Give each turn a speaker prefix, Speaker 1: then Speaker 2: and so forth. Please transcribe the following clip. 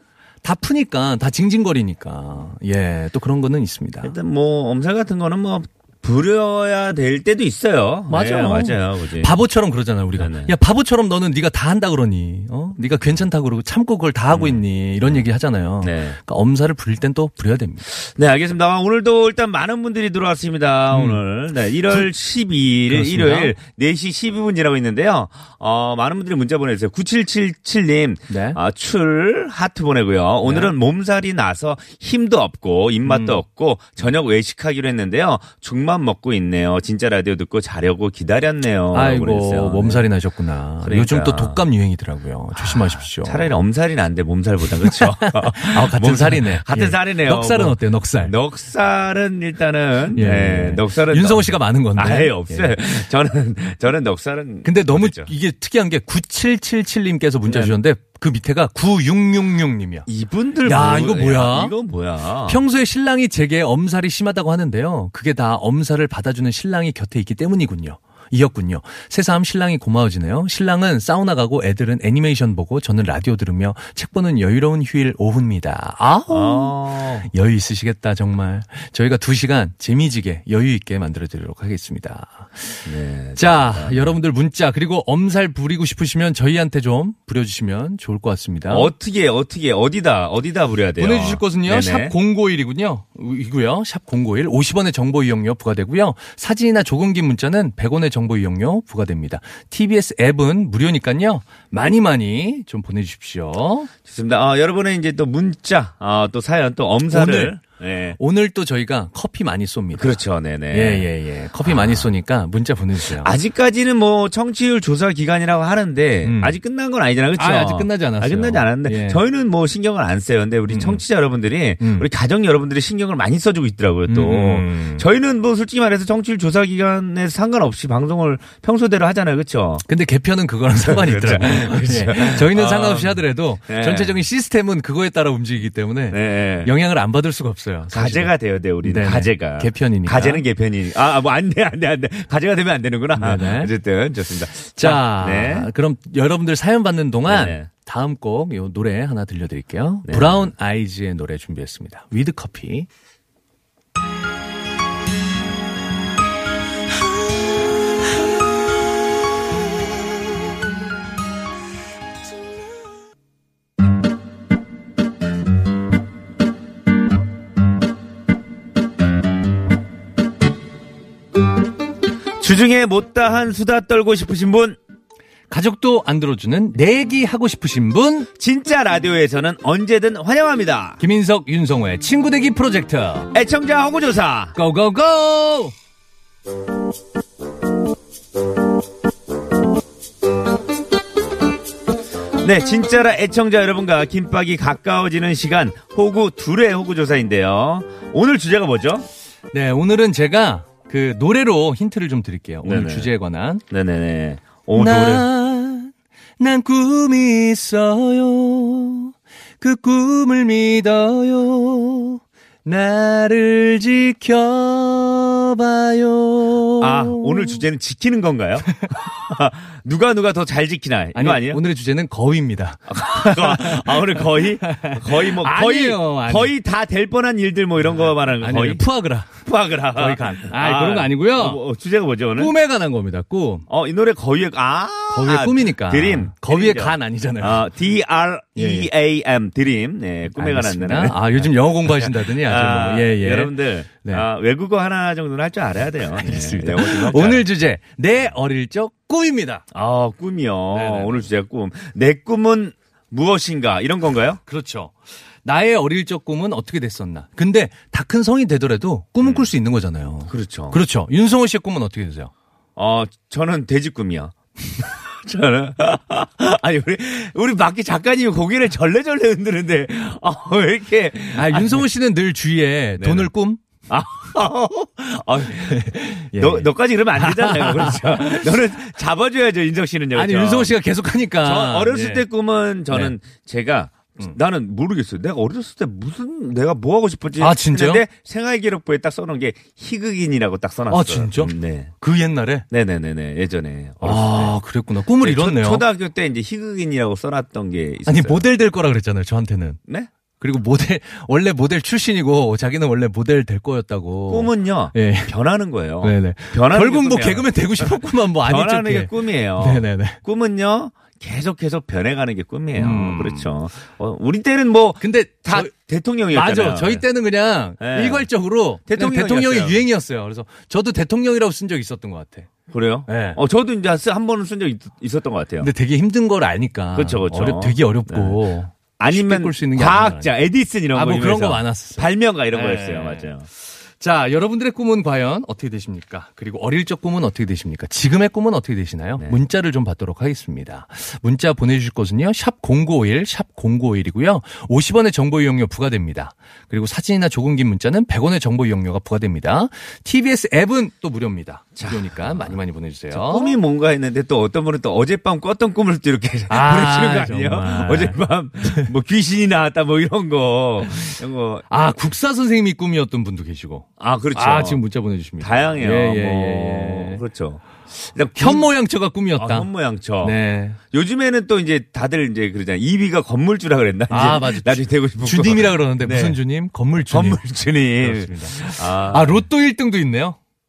Speaker 1: 다 푸니까 다 징징거리니까 예, 또 그런 거는 있습니다.
Speaker 2: 일단 뭐 엄살 같은 거는 뭐 부려야 될 때도 있어요. 네,
Speaker 1: 맞아요.
Speaker 2: 맞아요. 그지.
Speaker 1: 바보처럼 그러잖아요 우리가
Speaker 2: 네네.
Speaker 1: 야 바보처럼 너는 네가 다 한다 그러니 어 네가 괜찮다 그러고 참고 그걸 다 하고 있니 이런 얘기 하잖아요
Speaker 2: 음. 네.
Speaker 1: 그러니까 엄살을 부릴 땐 또 부려야 됩니다
Speaker 2: 네, 알겠습니다. 아, 오늘도 일단 많은 분들이 들어왔습니다. 오늘. 네, 1월 12일,
Speaker 1: 음. 그렇습니다.
Speaker 2: 일요일 4시 12분이라고 있는데요. 어, 많은 분들이 문자 보내주세요. 9777님.
Speaker 1: 네.
Speaker 2: 아, 출, 하트 보내고요. 오늘은 몸살이 나서 힘도 없고, 입맛도
Speaker 1: 음.
Speaker 2: 없고, 저녁 외식하기로 했는데요. 죽만 먹고 있네요. 진짜 라디오 듣고 자려고 어, 기다렸네요.
Speaker 1: 아이고
Speaker 2: 보내주세요.
Speaker 1: 몸살이 나셨구나
Speaker 2: 그러니까. 아,
Speaker 1: 요즘 또 독감 유행이더라고요 조심하십시오
Speaker 2: 네. 차라리 엄살이 난데 몸살보다 그렇죠.
Speaker 1: 아, 같은 살이네
Speaker 2: 같은
Speaker 1: 예.
Speaker 2: 살이네요.
Speaker 1: 넉살은
Speaker 2: 뭐.
Speaker 1: 어때요 넉살
Speaker 2: 넉살은 일단은 예, 넉살은
Speaker 1: 윤성호 씨가 많은 건데
Speaker 2: 아예 없어요.
Speaker 1: 예.
Speaker 2: 저는 저는 넉살은
Speaker 1: 근데 너무
Speaker 2: 모르죠. 네.
Speaker 1: 이게 특이한 게 9777님께서 문자 주셨는데 그 밑에가 9666님이야
Speaker 2: 이분들
Speaker 1: 야, 이거 뭐야?
Speaker 2: 이거 뭐야?
Speaker 1: 평소에 신랑이 제게 엄살이 심하다고 하는데요. 그게 다 엄살을 받아주는 신랑이 곁에 있기 때문이군요. 이었군요. 새삼 신랑이 고마워지네요. 신랑은 사우나 가고 애들은 애니메이션 보고 저는 라디오 들으며 책 보는 여유로운 휴일 오후입니다. 아우.
Speaker 2: 아,
Speaker 1: 여유 있으시겠다 정말. 저희가 두 시간 재미지게 여유 있게 만들어 드리도록 하겠습니다.
Speaker 2: 네.
Speaker 1: 자, 여러분들 문자 그리고 엄살 부리고 싶으시면 저희한테 좀 부려주시면 좋을 것 같습니다.
Speaker 2: 어떻게 어떻게 어디다 어디다 부려야 돼요?
Speaker 1: 보내주실 곳은요.
Speaker 2: 네네.
Speaker 1: 샵 051이군요. 이고요. 샵 051. 50원의 정보 이용료 부과되고요. 사진이나 조금 긴 문자는 100원의 정보 이용료 부과됩니다. TBS 앱은 무료니까요. 많이 많이 좀 보내주십시오.
Speaker 2: 좋습니다. 어, 여러분의 이제 또 문자, 어, 또 사연, 또 엄사를. 예.
Speaker 1: 오늘 또 저희가 커피 많이 쏩니다.
Speaker 2: 그렇죠. 네네.
Speaker 1: 예예예. 커피 많이 쏘니까 문자 보내주세요.
Speaker 2: 아직까지는 뭐 청취율 조사 기간이라고 하는데
Speaker 1: 음.
Speaker 2: 아직 끝난 건 아니잖아요. 그렇죠?
Speaker 1: 아, 아직 끝나지 않았어요.
Speaker 2: 아, 끝나지 않았는데
Speaker 1: 예.
Speaker 2: 저희는 뭐 신경을 안 써요. 근데 우리 청취자 여러분들이
Speaker 1: 음.
Speaker 2: 우리 가정 여러분들이 신경을 많이 써주고 있더라고요. 또
Speaker 1: 음.
Speaker 2: 저희는 뭐 솔직히 말해서 청취율 조사 기간에 상관없이 방송을 평소대로 하잖아요. 그렇죠?
Speaker 1: 근데 개편은 그거랑 상관이
Speaker 2: 그렇죠.
Speaker 1: 있더라고요.
Speaker 2: 그렇죠.
Speaker 1: 예. 저희는
Speaker 2: 아,
Speaker 1: 상관없이 하더라도
Speaker 2: 네.
Speaker 1: 전체적인 시스템은 그거에 따라 움직이기 때문에
Speaker 2: 네.
Speaker 1: 영향을 안 받을 수가 없어요. 사실은.
Speaker 2: 가제가 돼야 돼 우리는
Speaker 1: 네네.
Speaker 2: 가제가
Speaker 1: 개편이니까.
Speaker 2: 가제는 개편이 아, 아뭐안돼안돼안돼 가제가 되면 안 되는구나
Speaker 1: 네네.
Speaker 2: 어쨌든 좋습니다
Speaker 1: 자,
Speaker 2: 네.
Speaker 1: 그럼 여러분들 사연 받는 동안
Speaker 2: 네네.
Speaker 1: 다음 곡 요 노래 하나 들려드릴게요.
Speaker 2: 네.
Speaker 1: 브라운 아이즈의 노래 준비했습니다. 위드 커피.
Speaker 2: 주중에 못다한 수다 떨고 싶으신 분
Speaker 1: 가족도 안 들어주는 내기 하고 싶으신 분
Speaker 2: 진짜 라디오에서는 언제든 환영합니다.
Speaker 1: 김인석 윤성호의 친구 대기 프로젝트
Speaker 2: 애청자 호구조사.
Speaker 1: 고고고
Speaker 2: 네, 진짜라 애청자 여러분과 김밥이 가까워지는 시간 호구 둘의 호구조사인데요. 오늘 주제가 뭐죠?
Speaker 1: 네 오늘은 제가 그 노래로 힌트를 좀 드릴게요 오늘
Speaker 2: 네네.
Speaker 1: 주제에 관한
Speaker 2: 네네네. 오, 노래.
Speaker 1: 난, 난 꿈이 있어요. 그 꿈을 믿어요. 나를 지켜봐요.
Speaker 2: 아, 오늘 주제는 지키는 건가요? 누가 누가 더 잘 지키나? 이거
Speaker 1: 아니요,
Speaker 2: 아니에요?
Speaker 1: 오늘의 주제는 거위입니다.
Speaker 2: 아, 오늘 거의? 거의 뭐, 거의,
Speaker 1: 아니에요, 아니에요.
Speaker 2: 거의 다 될 뻔한 일들 뭐 이런 거 말하는 거.
Speaker 1: 아니,
Speaker 2: 거의
Speaker 1: 거의 푸아그라.
Speaker 2: 푸악을
Speaker 1: 거의 간. 아이, 그런 거 아니고요.
Speaker 2: 주제가 뭐죠, 오늘?
Speaker 1: 꿈에 관한 겁니다. 꿈.
Speaker 2: 어, 이 노래 거위의, 아.
Speaker 1: 거위의 꿈이니까.
Speaker 2: 드림.
Speaker 1: 거위의
Speaker 2: 드림이죠.
Speaker 1: 간 아니잖아요.
Speaker 2: 아, D R E A M 드림. 네, 꿈에 관한
Speaker 1: 알겠습니다.
Speaker 2: 노래.
Speaker 1: 아, 요즘 영어 공부하신다더니 아주
Speaker 2: 아,
Speaker 1: 뭐, 예, 예.
Speaker 2: 여러분들
Speaker 1: 네.
Speaker 2: 아, 외국어 하나 정도는 할 줄 알아야 돼요.
Speaker 1: 알겠습니다.
Speaker 2: 네, 영어 좀 할줄 알아야
Speaker 1: 오늘 주제, 내 어릴 적 꿈입니다.
Speaker 2: 아 꿈이요.
Speaker 1: 네네네.
Speaker 2: 오늘 주제 꿈. 내 꿈은 무엇인가 이런 건가요?
Speaker 1: 그렇죠. 나의 어릴 적 꿈은 어떻게 됐었나. 근데 다 큰 성이 되더라도 꿈은 꿀 수 있는 거잖아요.
Speaker 2: 그렇죠.
Speaker 1: 음. 그렇죠. 윤성호 씨의 꿈은 어떻게 되세요?
Speaker 2: 어 저는 돼지 꿈이요. 저는 아니 우리 우리 밖에 작가님이 고개를 절레절레 흔드는데 아, 왜 이렇게
Speaker 1: 아, 윤성호 씨는 늘 주위에 돈을 꿈?
Speaker 2: 아, 아,
Speaker 1: 예.
Speaker 2: 너 너까지 이러면 안 되잖아요. 그렇죠. 너는 잡아줘야죠 인석 씨는요.
Speaker 1: 아니,
Speaker 2: 그렇죠?
Speaker 1: 윤성호 씨가 계속 하니까.
Speaker 2: 저 어렸을
Speaker 1: 예. 네. 음.
Speaker 2: 때 꿈은 저는 제가 나는 모르겠어요. 내가 어렸을 때 무슨 내가 뭐 하고 싶었지?
Speaker 1: 아, 진짜요?
Speaker 2: 근데 생활 기록부에 딱 써놓은 게 희극인이라고 딱 써놨어요.
Speaker 1: 아, 진짜?
Speaker 2: 음, 네.
Speaker 1: 그 옛날에?
Speaker 2: 네네네네 예전에 어렸을
Speaker 1: 아, 그랬구나.
Speaker 2: 때.
Speaker 1: 꿈을
Speaker 2: 네,
Speaker 1: 잃었네요.
Speaker 2: 초, 초등학교 때 이제 희극인이라고 써놨던 게 있었어요.
Speaker 1: 아니, 뭐- 모델 될 거라 그랬잖아요, 저한테는.
Speaker 2: 네?
Speaker 1: 그리고 모델, 원래 모델 출신이고, 자기는 원래 모델 될 거였다고.
Speaker 2: 꿈은요
Speaker 1: 예.
Speaker 2: 변하는 거예요.
Speaker 1: 네네.
Speaker 2: 변하는
Speaker 1: 결국 뭐
Speaker 2: 꿈이에요.
Speaker 1: 개그맨 되고 싶었구만, 뭐 아니죠.
Speaker 2: 변하는 게
Speaker 1: 그게.
Speaker 2: 꿈이에요.
Speaker 1: 네네네.
Speaker 2: 꿈은요 계속 계속 변해가는 게 꿈이에요.
Speaker 1: 음.
Speaker 2: 그렇죠. 어, 우리 때는 뭐 다
Speaker 1: 근데 다
Speaker 2: 대통령이었잖아요.
Speaker 1: 맞아. 저희 때는 그냥
Speaker 2: 예.
Speaker 1: 일괄적으로 그냥
Speaker 2: 대통령이었어요.
Speaker 1: 대통령이 유행이었어요. 그래서 저도 대통령이라고 쓴 적이 있었던 것 같아.
Speaker 2: 그래요?
Speaker 1: 네.
Speaker 2: 어, 저도 이제 쓰- 한 번은 쓴 적 있었던 것 같아요.
Speaker 1: 근데 되게 힘든 걸 아니까.
Speaker 2: 그렇죠, 그쵸, 그쵸.
Speaker 1: 어려- 되게 어렵고.
Speaker 2: 네. 아니면
Speaker 1: 꿀수 있는 게
Speaker 2: 과학자, 에디슨 이런
Speaker 1: 아,
Speaker 2: 거.
Speaker 1: 뭐 그런 거
Speaker 2: 유명해서.
Speaker 1: 많았었어요.
Speaker 2: 발명가 이런
Speaker 1: 네.
Speaker 2: 거였어요. 맞아요.
Speaker 1: 자, 여러분들의 꿈은 과연 어떻게 되십니까? 그리고 어릴 적 꿈은 어떻게 되십니까? 지금의 꿈은 어떻게 되시나요?
Speaker 2: 네.
Speaker 1: 문자를 좀 받도록 하겠습니다. 문자 보내주실 곳은요, 샵0951, 샵0951이고요. 50원의 정보 이용료 부과됩니다. 그리고 사진이나 조금 긴 문자는 100원의 정보 이용료가 부과됩니다. TBS 앱은 또 무료입니다. 무료니까 많이 많이 보내주세요.
Speaker 2: 꿈이 뭔가 했는데 또 어떤 분은 또 어젯밤 꿨던 꿈을 또 이렇게
Speaker 1: 아,
Speaker 2: 보내시는 거 아니에요?
Speaker 1: 정말.
Speaker 2: 어젯밤 뭐 귀신이 나왔다 뭐 이런 거. 이런 거.
Speaker 1: 아, 국사 선생님이 꿈이었던 분도 계시고.
Speaker 2: 아, 그렇죠.
Speaker 1: 아, 지금 문자 보내주십니다.
Speaker 2: 다양해요.
Speaker 1: 예, 예,
Speaker 2: 뭐.
Speaker 1: 예, 예.
Speaker 2: 그렇죠. 일단
Speaker 1: 현모양처가
Speaker 2: 아,
Speaker 1: 꿈이었다.
Speaker 2: 현모양처.
Speaker 1: 네.
Speaker 2: 요즘에는 또 이제 다들 이제 그러잖아요. 이비가 건물주라 그랬나? 이제
Speaker 1: 아, 맞아.
Speaker 2: 나중에 되고 싶은
Speaker 1: 주님이라 그러는데
Speaker 2: 네.
Speaker 1: 무슨 주님? 건물 주님. 네. 예.
Speaker 2: 건물주님.
Speaker 1: 그렇습니다.
Speaker 2: 아,
Speaker 1: 아, 로또 1등도 있네요.